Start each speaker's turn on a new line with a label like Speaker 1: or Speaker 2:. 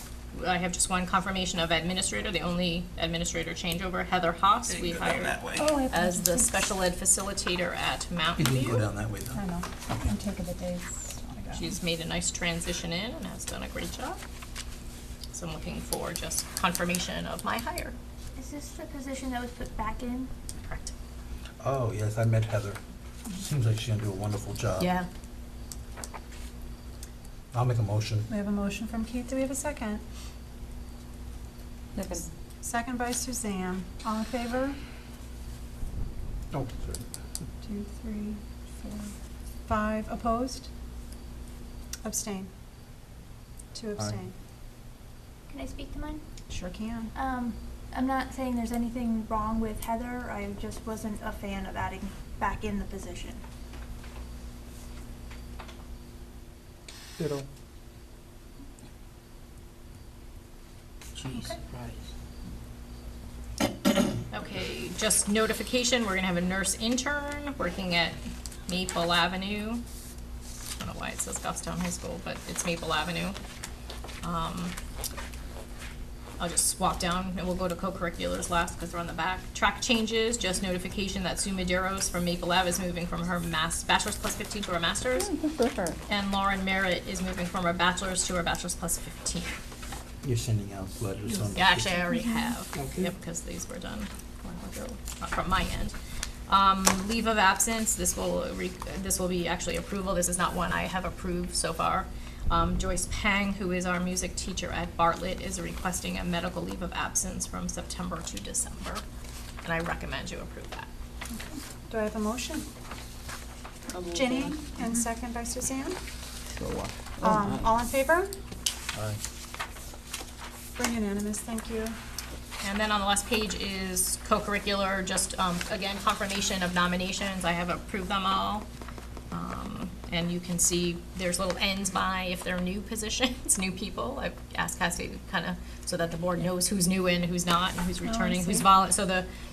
Speaker 1: I have just one confirmation of administrator, the only administrator changeover, Heather Haas, we hired
Speaker 2: way.
Speaker 3: Oh, I
Speaker 1: as the
Speaker 3: apologize.
Speaker 1: special ed facilitator at
Speaker 2: You
Speaker 1: Mountain View.
Speaker 2: didn't go down that way though.
Speaker 3: I know. I'm taking the days. I got it.
Speaker 1: She's made a nice transition in and has done a great job. So I'm looking for just confirmation of my hire.
Speaker 4: Is this the position that was put back in?
Speaker 1: Correct.
Speaker 2: Oh, yes, I met Heather. Seems like she's gonna do a wonderful job.
Speaker 1: Yeah.
Speaker 2: I'll make a motion.
Speaker 3: We have a motion from Keith. Do we have a second?
Speaker 5: Second.
Speaker 3: Second by Suzanne. All in favor?
Speaker 2: Oh,
Speaker 3: Two, three, four, five. Opposed? Abstain. Two abstain.
Speaker 4: Can I speak to mine?
Speaker 3: Sure can.
Speaker 4: Um, I'm not saying there's anything wrong with Heather, I just wasn't a fan of adding back in the position.
Speaker 6: Ditto.
Speaker 5: Jesus Christ.
Speaker 1: Okay, just notification, we're gonna have a nurse intern working at Maple Avenue. I don't know why it says Goffstown High School, but it's Maple Avenue. Um, I'll just swap down and we'll go to co-curriculars last because we're on the back. Track changes, just notification that Sue Maderos from Maple Ave is moving from her mas- bachelor's plus fifteen to her master's. And Lauren Merritt is moving from her bachelor's to her bachelor's plus fifteen.
Speaker 2: You're sending out letters on.
Speaker 1: Yeah, actually, I already have.
Speaker 2: Okay.
Speaker 1: Yep, because these were done a while ago, not from my end. Um, leave of absence, this will, re- this will be actually approval, this is not one I have approved so far. Um, Joyce Pang, who is our music teacher at Bartlett, is requesting a medical leave of absence from September to December. And I recommend you approve that.
Speaker 3: Do I have a motion?
Speaker 5: I'll move
Speaker 3: Jenny,
Speaker 5: on.
Speaker 3: and second by Suzanne.
Speaker 5: Sure.
Speaker 3: Um,
Speaker 5: Oh,
Speaker 3: all in favor?
Speaker 6: Aye.
Speaker 3: We're unanimous, thank you.
Speaker 1: And then on the last page is co-curricular, just, um, again, confirmation of nominations, I have approved them all. Um, and you can see there's little ends by if they're new positions, new people, I've asked Cassie to kind of, so that the board knows who's new and who's not, and who's
Speaker 3: Oh, I
Speaker 1: returning, who's
Speaker 3: see.
Speaker 1: vol, so the,